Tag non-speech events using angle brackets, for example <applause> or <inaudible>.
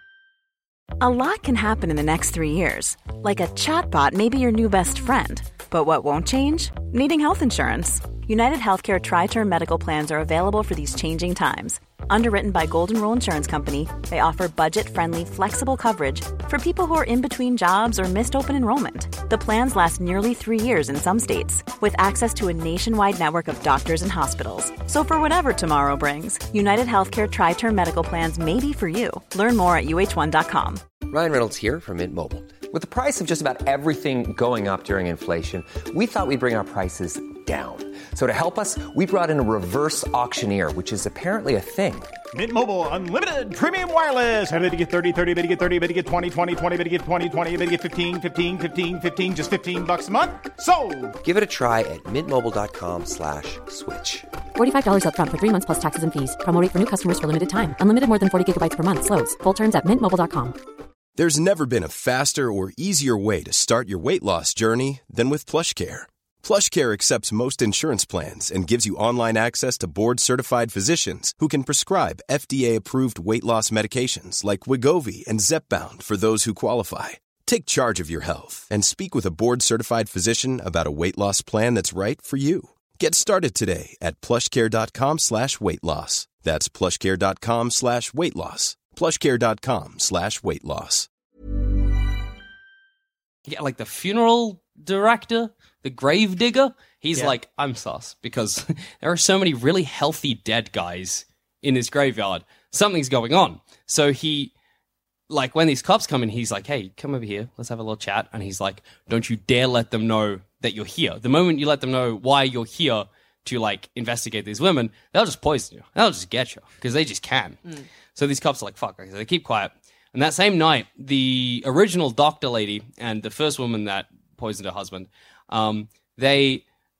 A lot can happen in the next three years. Like a chatbot may be your new best friend. But what won't change? Needing health insurance. United Healthcare Tri Term Medical Plans are available for these changing times. Underwritten by Golden Rule Insurance Company, they offer budget friendly, flexible coverage for people who are in between jobs or missed open enrollment. The plans last nearly three years in some states, with access to a nationwide network of doctors and hospitals. So, for whatever tomorrow brings, United Healthcare Tri Term Medical Plans may be for you. Learn more at uh1.com. Ryan Reynolds here from Mint Mobile. With the price of just about everything going up during inflation, we thought we'd bring our prices down. So to help us, we brought in a reverse auctioneer, which is apparently a thing. Mint Mobile unlimited premium wireless. Ready to get 30, 30, bit to get 30, bit to get 20, 20, 20, bit to get 20, 20, bit to get 15, 15, 15, 15 just 15 bucks a month. So, Give it a try at mintmobile.com slash switch. $45 upfront for three months plus taxes and fees. Promo rate for new customers for limited time. Unlimited more than 40 gigabytes per month. Slows. Full terms at mintmobile.com. There's never been a faster or easier way to start your weight loss journey than with PlushCare. PlushCare accepts most insurance plans and gives you online access to board-certified physicians who can prescribe FDA-approved weight loss medications like Wigovi and Zepbound for those who qualify. Take charge of your health and speak with a board-certified physician about a weight loss plan that's right for you. Get started today at plushcare.com slash weight loss. That's plushcare.com slash weight loss. plushcare.com slash weight loss. yeah, like the funeral director, the grave digger, he's like, I'm sus because <laughs> there are so many really healthy dead guys in this graveyard. Something's going on. So he, like, when these cops come in, he's like, Hey, come over here. Let's have a little chat. And he's like, Don't you dare let them know that you're here. The moment you let them know why you're here, to like investigate these women, they'll just poison you. They'll just get you because they just can. Mm. So these cops are like, fuck, okay, so they keep quiet. And that same night, the original doctor lady and the first woman that poisoned her husband, um, they